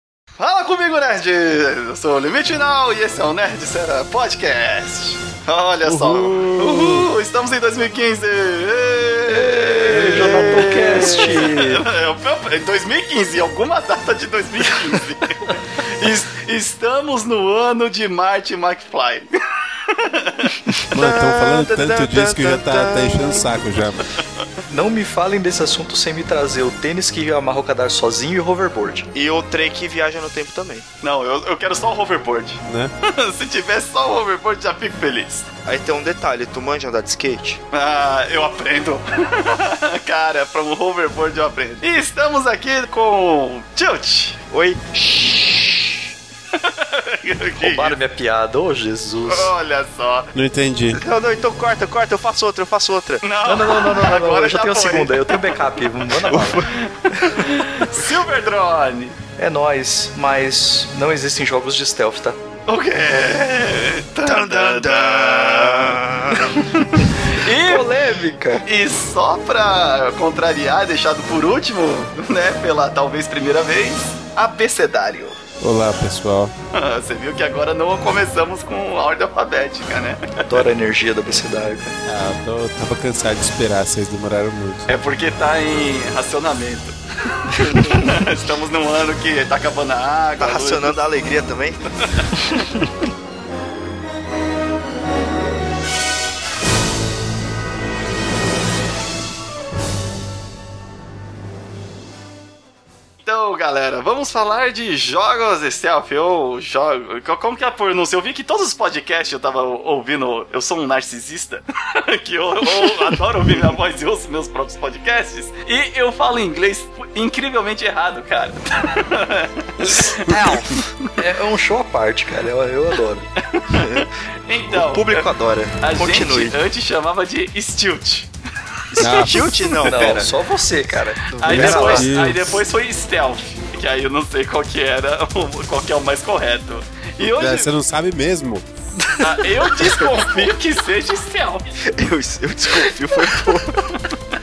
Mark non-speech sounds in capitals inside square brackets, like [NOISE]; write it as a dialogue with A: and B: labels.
A: Fala comigo, nerd! Eu sou o Limite Final e esse é o Nerd Será Podcast. Olha Uhul. só. Uhul! Estamos em 2015!
B: JonathanCast!
A: [LAUGHS] É 2015, alguma data de [LAUGHS] 2015. Estamos no ano de Marty McFly.
C: Mano, estão falando tanto disso que já tá, tá enchendo o saco já, mano.
B: Não me falem desse assunto sem me trazer o tênis que amarra o cadarço sozinho e o hoverboard.
D: E o trem que viaja no tempo também.
A: Não, eu, eu quero só o hoverboard.
C: Né?
A: [LAUGHS] Se tivesse só o hoverboard, já fico feliz.
D: Aí tem um detalhe, tu manja andar de skate?
A: Ah, eu aprendo. [LAUGHS] Cara, para um hoverboard eu aprendo. E estamos aqui com Tilt. [LAUGHS]
D: Oi.
B: Roubaram minha piada, ô oh, Jesus.
A: Olha só.
C: Não entendi.
D: Não, não, então corta, corta, eu faço outra, eu faço outra.
B: Não, não, não, não, não, não agora eu já, já tenho a segunda, eu
D: [LAUGHS]
B: tenho backup, manda lá.
A: Silver Drone.
B: É nóis, mas não existem jogos de stealth, tá?
A: O quê? Dun, dun, dun.
B: E, polêmica.
A: E só pra contrariar, deixado por último, né, pela talvez primeira vez, abecedário.
C: Olá, pessoal.
A: Ah, [LAUGHS] você viu que agora não começamos com a ordem alfabética, né?
B: Adoro a energia da obesidade, cara.
C: Ah, tô, tava cansado de esperar, vocês demoraram
A: [LAUGHS]
C: muito.
A: É porque tá em
D: [LAUGHS]
A: racionamento. Estamos num ano que tá acabando a água.
D: Tá racionando a alegria também?
A: Então, galera, vamos falar de jogos de stealth ou jogo. Como que é a pronúncia? Eu vi que todos os podcasts eu tava ouvindo. Eu sou um narcisista, [LAUGHS] que eu, eu adoro ouvir minha voz e ouço meus próprios podcasts. E eu falo inglês incrivelmente errado,
D: [LAUGHS]
A: cara.
B: Stealth [LAUGHS] é um show à parte, cara. Eu, eu adoro.
A: Então.
D: O público adora.
A: A
D: Continue.
A: gente antes chamava de Stilt.
D: Tilt não,
B: não
D: pera.
B: só você, cara.
A: Aí
B: [LAUGHS]
A: depois, aí depois, foi stealth, que aí eu não sei qual que era, [LAUGHS] qual que é o mais correto.
C: E hoje... é, Você não sabe mesmo.
A: Ah, eu desconfio que seja stealth.
D: Eu, eu desconfio, foi pouco.